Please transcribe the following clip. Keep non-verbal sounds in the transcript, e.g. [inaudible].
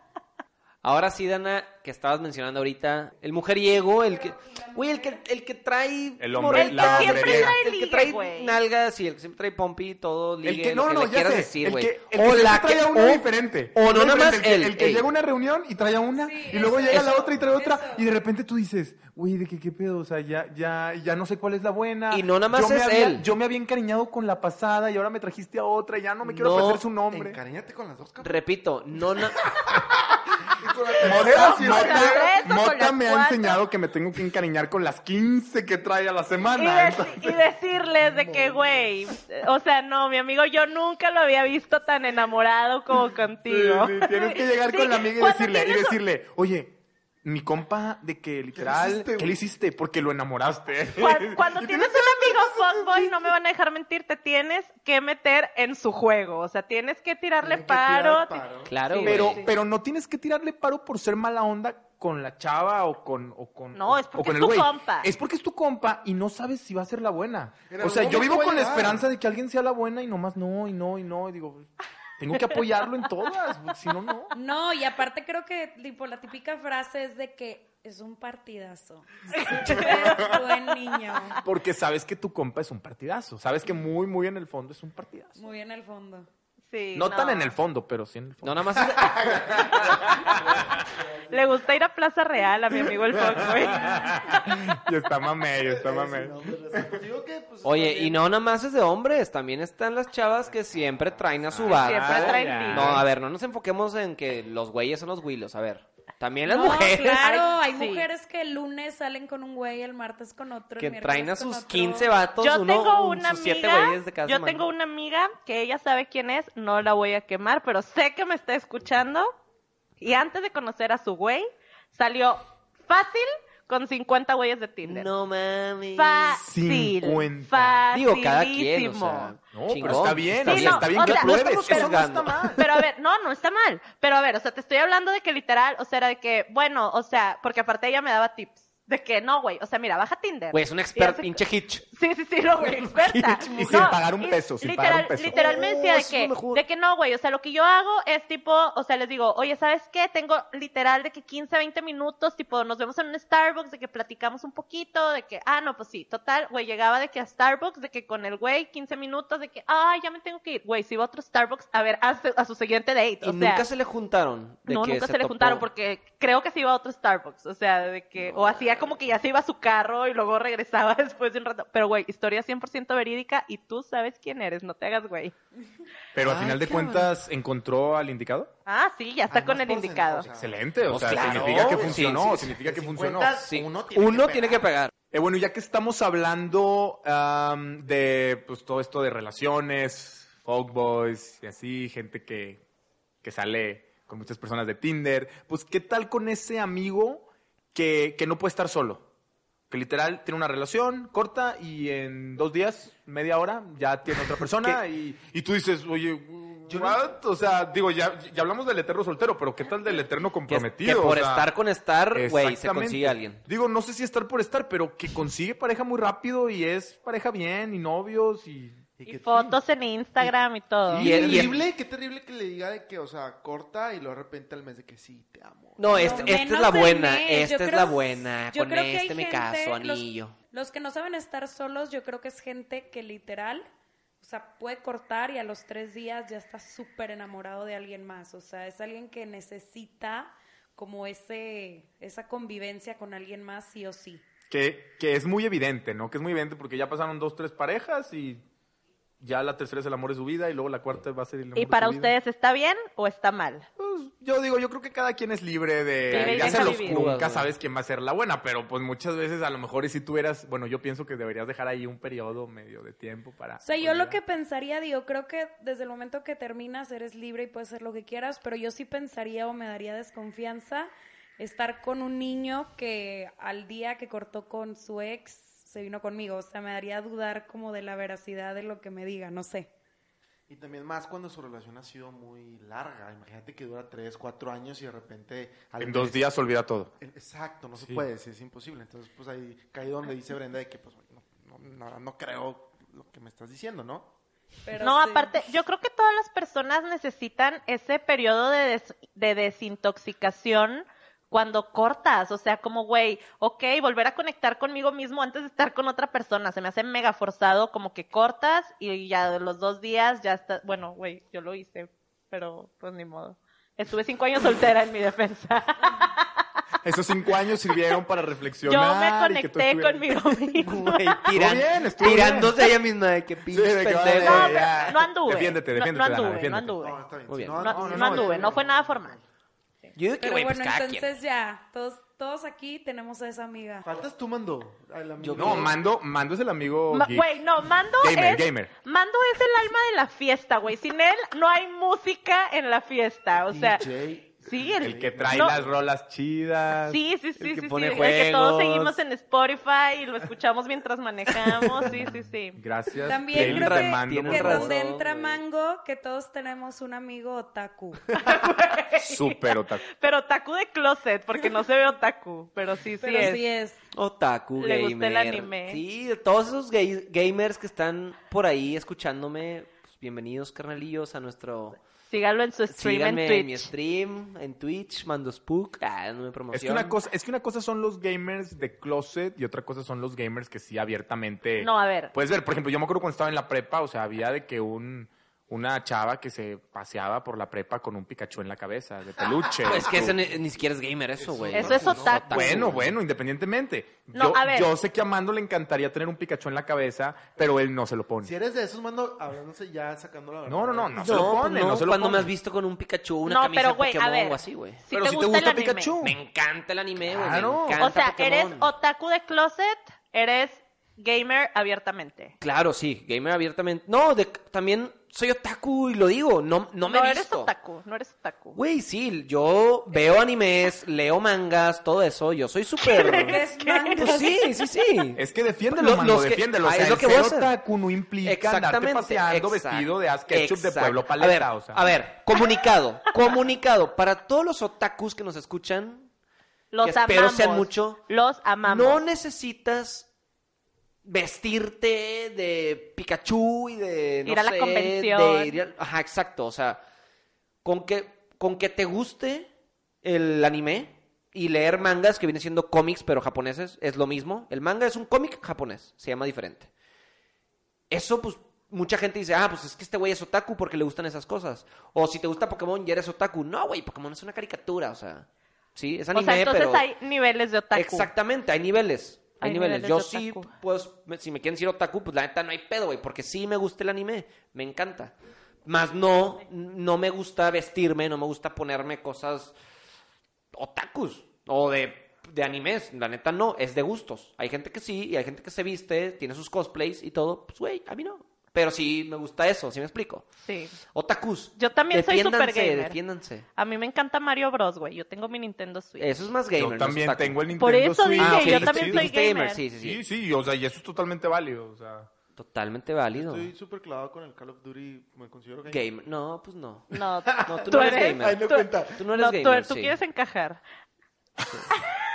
Ahora sí, Dana, que estabas mencionando ahorita, el mujeriego, el que, güey, el que, el que trae, El hombre, morritas, la el que hombrería. trae- el que trae, Ligue, güey. nalgas y el que siempre trae pompi, todo, ligue, El que lo no, que no, le ya quieras sé. decir, el güey. que, el que siempre trae a una o- diferente. o no, Siempre nada más el que, él, el que ey. llega a una reunión y trae a una Sí, y luego eso, llega la eso, otra y trae otra eso. y de repente tú dices, "Güey, de qué qué pedo, o sea, ya ya ya no sé cuál es la buena." Y no nada más yo me es había- él. Yo me había encariñado con la pasada y ahora me trajiste a otra y ya no me quiero No, aprender su nombre. encariñate con las dos cabrón. Repito, no, na- Y con la tercera, Mota, sí, Mota- güey. tres o con Mota las me ha cuatro. enseñado que me tengo que encariñar con las 15 que trae a la Y, semana. deci- entonces- y decirles de que, güey, o sea, no, mi amigo, yo nunca lo había visto tan enamorado como contigo. Sí, sí, tienes que llegar [laughs] Sí, con la amiga y cuando decirle, y tienes- decirle, oye, mi compa de que literal, hiciste, ¿qué le hiciste? Porque lo enamoraste. [laughs] Cuando, cuando Y tienes un amigo fuckboy, no me van a dejar mentir, te tienes que meter en su juego. O sea, tienes que tirarle Tiene que paro. tirar paro. claro, güey. Pero, pero no tienes que tirarle paro por ser mala onda con la chava o con o con No, es o porque con el es tu güey. compa. Es porque es tu compa y no sabes si va a ser la buena. En algún o sea, yo momento vivo va a con la llegar. esperanza de que alguien sea la buena y nomás no y no y no y digo, tengo que apoyarlo en todas, porque si no no. No, y aparte creo que tipo, la típica frase es de que es un partidazo. [laughs] Buen niño. Porque sabes que tu compa es un partidazo, sabes que muy muy en el fondo es un partidazo. Muy en el fondo. Sí, no, tan en el fondo, pero sí en el no fondo. nada más es- Le gusta ir a [laughs] [laughs] Plaza Real a mi amigo el fuckboy. y está mamello, está Sí, mamello. no, hombre, resulta- Digo que que, pues, Oye, también- y no nada más es de hombres, también están las chavas que siempre traen a su Siempre vato. traen No, a ver, no nos enfoquemos en que los güeyes son los güilos, a ver. También las No, mujeres Claro, hay Ay, sí. mujeres que el lunes salen con un güey, el martes con otro. [laughs] el que miércoles traen a con sus otro. 15 vatos, Yo uno, tengo un- una sus siete amiga, güeyes de cada yo semana. tengo una amiga que ella sabe quién es, no la voy a quemar, pero sé que me está escuchando y antes de conocer a su güey, salió fácil con 50 güeyes de Tinder. No mames. Fácil. 50. Digo, cada quien, o sea, facilísimo. No, chingón. pero está bien, o Sí, sea, no, está bien o que sea, no pruebes. estamos que eso no juzgando. está mal. Pero a ver, no, no está mal. Pero a ver, o sea, te estoy hablando de que literal, o sea, era de que, bueno, o sea, porque aparte ella me daba tips. De que no, güey. O sea, mira, baja Tinder. Güey, es un Y expert, hace- pinche hitch. Sí, sí, sí, [laughs] no, güey, experta. Y sin No, pagar un y peso, sin literal, pagar un peso. Literal me Oh, decía de eso es lo que, mejor. de que no, güey, o sea, lo que yo hago es tipo, o sea, les digo, oye, ¿sabes qué? Tengo literal de que 15, 20 minutos, tipo, nos vemos en un Starbucks, de que platicamos un poquito, de que, ah, no, pues sí, total, güey, llegaba de que a Starbucks, de que con el güey, 15 minutos, de que, ay, ya me tengo que ir, güey, si va a otro Starbucks, a ver, a su, a su siguiente date, Y o sea. nunca se le juntaron. de No, que nunca se, le topó. juntaron porque creo que se iba a otro Starbucks, o sea, de que, o hacía como que ya se iba a su carro y luego regresaba [laughs] después de un rato. Pero, güey, historia 100% verídica y tú sabes quién eres, no te hagas, güey. Pero Ah, al final de cuentas, ¿encontró al indicado? Ah, sí, ya está Además, con el por indicado. seno, o Excelente, o Pues sea, claro, significa que güey. funcionó, Sí, sí, sí, significa que funcionó. cuentas, Sí. uno tiene Uno que tiene que pegar. Eh, bueno, ya que estamos hablando am, de pues, todo esto de relaciones, folkboys y así, gente que, que sale con muchas personas de Tinder, pues ¿qué tal con ese amigo que, que no puede estar solo? Que literal tiene una relación corta y en dos días, media hora, ya tiene otra persona y, y tú dices, oye, what?" o sea, digo, ya, ya hablamos del eterno soltero, pero ¿qué tal del eterno Que, que comprometido? O por sea, estar con estar, güey, se Exactamente. consigue alguien. Digo, no sé si estar por estar, pero que consigue pareja muy rápido y es pareja bien y novios y... Y Y que- fotos en Instagram y todo. Y- Qué el- terrible, qué terrible que le diga de que, o sea, corta y luego de repente al mes de que sí, te amo. No, este- esta menos es la del buena, mes. esta Yo es creo- la buena. yo Con creo que hay este me gente- caso, los- anillo. Los, que no saben estar solos, yo creo que es gente que literal, o sea, puede cortar y a los tres días ya está súper enamorado de alguien más. O sea, es alguien que necesita como ese, esa convivencia con alguien más sí o sí. Que, que es muy evidente, ¿no? Que es muy evidente porque ya pasaron dos, tres parejas y ya la tercera es el amor de su vida y luego la cuarta va a ser el amor ¿Y de para su vida. ustedes está bien o está mal? Pues, yo digo, yo creo que cada quien es libre Libre de... y Ya deja se los- vivir. nunca Güey. sabes quién va a ser la buena, pero pues muchas veces a lo mejor y si tú eras... Bueno, yo pienso que deberías dejar ahí un periodo medio de tiempo para... O sea, Pues yo lo olvidar. que pensaría, digo, creo que desde el momento que terminas eres libre y puedes hacer lo que quieras, pero yo sí pensaría o me daría desconfianza estar con un niño que al día que cortó con su ex se vino conmigo. O sea, me daría dudar como de la veracidad de lo que me diga, no sé. Y también más cuando su relación ha sido muy larga. Imagínate que dura 3, 4 años y de repente... al En mes- dos días olvida todo. en- Exacto, no se Sí. puede, sí, es imposible. Entonces, pues ahí caí donde dice Brenda de que, pues, no, no, no, no creo lo que me estás diciendo, ¿no? Pero no, sí. aparte, yo creo que todas las personas necesitan ese periodo de, des- de desintoxicación cuando cortas, o sea, como, güey, ok, volver a conectar conmigo mismo antes de estar con otra persona, se me hace mega forzado, como que cortas y ya de los dos días ya está, bueno, güey, yo lo hice, pero pues ni modo. Estuve cinco años soltera en [laughs] mi defensa. Esos cinco años sirvieron para reflexionar. Yo me y que tú conecté estuvieras- conmigo [laughs] mismo. Güey, tiran- bien, estuvo tirándose a ella misma de que pinche de que, pendejo. vale, No, ya. pero no anduve. Defiéndete, No- defiéndete, no Dana, anduve, no defiéndete. anduve. No, está bien. Muy sí, bien. No, No, no anduve, no fue nada formal. Yo digo que, Pero güey, pues bueno, cada quien. entonces ya, todos, todos aquí tenemos a esa amiga. Faltas tú, mando. al amigo. No, Mando, Mando es el amigo. Ma- geek. Güey, no, Mando Gamer, es... gamer. Mando es el alma de la fiesta, güey. Sin él no hay música en la fiesta. O sea, DJ. sí, el, El que trae no, las rolas chidas. Sí, sí, sí, el sí, que sí, pone el que todos juegos. seguimos en Spotify y lo escuchamos mientras manejamos. Sí, sí, sí. Gracias. También Tiene creo un que, remando, que tiene un donde razón, entra güey. Mango, que todos tenemos un amigo otaku. [laughs] Súper otaku. Pero otaku de closet, porque no se ve otaku, pero sí, sí Pero es. sí es. Otaku Le gamer. gusta el anime. Sí, de todos esos gay- gamers que están por ahí escuchándome, pues, bienvenidos carnalillos a nuestro Sígalo en su stream Síganme en en mi este, Twitch. stream, en Twitch, mando spook, ah, no me Es que, promociono. una cosa, es que una cosa son los gamers de closet y otra cosa son los gamers que sí abiertamente. No, a ver. Puedes ver, por ejemplo, yo me acuerdo cuando estaba en la prepa, o sea, había de que un, una chava que se paseaba por la prepa con un Pikachu en la cabeza, de peluche. Pues que ese ni, ni siquiera es gamer eso, güey. Eso es otaku. Bueno, bueno, independientemente. No, yo, a ver. yo sé que a Mando le encantaría tener un Pikachu en la cabeza, pero él no se lo pone. Si eres de esos, mando, hablándose ya sacando la verdad. No, no, no, no, Ah, se lo pone, no, se lo pues, cuando pone. me has visto con un Pikachu, una No, camisa pero, güey, a Pokémon ver. o así, güey. Si pero te si gusta, te gusta el anime. Pikachu. Me encanta el anime, güey. Claro. Me encanta O sea, Pokémon. eres otaku de closet, eres gamer abiertamente. Claro, sí, gamer abiertamente. No, de- también soy otaku y lo digo, no, no me he eres visto. otaku, no eres otaku. Güey, sí, yo veo animes, leo mangas, todo eso, yo soy [laughs] súper... ¿Ves, Mando? [laughs] Pues sí, sí, sí. Es que defiéndelo, Lo- Mando, los que- defiéndelo. ah, o sea, es lo el que voy a ser hacer. otaku no implica andarte paseando exact- vestido de as ketchup de exacto. Pueblo a ver, Paleta, o sea. a ver, comunicado, comunicado. Para todos los otakus que nos escuchan, Los que espero amamos. sean mucho. Los amamos. no necesitas vestirte de Pikachu y de no Ir a la sé, convención. de ir al- ajá, exacto, o sea, con que con que te guste el anime y leer mangas que vienen siendo cómics pero japoneses es lo mismo. El manga es un cómic japonés, se llama diferente. Eso pues Mucha gente dice, ah, pues es que este güey es otaku porque le gustan esas cosas. O si te gusta Pokémon, ya eres otaku. No, güey, Pokémon es una caricatura, o sea. Sí, es anime, o sea, entonces pero... hay niveles de otaku. Exactamente, hay niveles. Hay, Hay niveles. niveles Yo de sí, otaku. pues, me- si me quieren decir otaku, pues la neta no hay pedo, güey, porque sí me gusta el anime, me encanta. Más no, no me gusta vestirme, no me gusta ponerme cosas otakus o de, de animes. La neta no, es de gustos. Hay gente que sí y hay gente que se viste, tiene sus cosplays y todo. Pues, güey, a mí no. Pero sí me gusta eso, ¿sí me explico? Sí. Otakus. Yo también soy defiéndanse, super gamer. Defiéndanse. A mí me encanta Mario Bros, güey. Yo tengo mi Nintendo Switch. Eso es más gamer. no Yo es también otaku. tengo el Nintendo Por eso Switch. dije, Ah, ok, yo dijiste- también soy dijiste gamer. gamer. Sí, sí, sí. Sí, sí, o sea, y eso es totalmente válido, o sea. Totalmente válido. Estoy súper clavado con el Call of Duty, me considero gamer. Gamer. No, pues [laughs] no. No, [laughs] No, [laughs] tú no eres gamer. Ay, no cuenta. Tú no eres tú- gamer, tú sí. quieres encajar.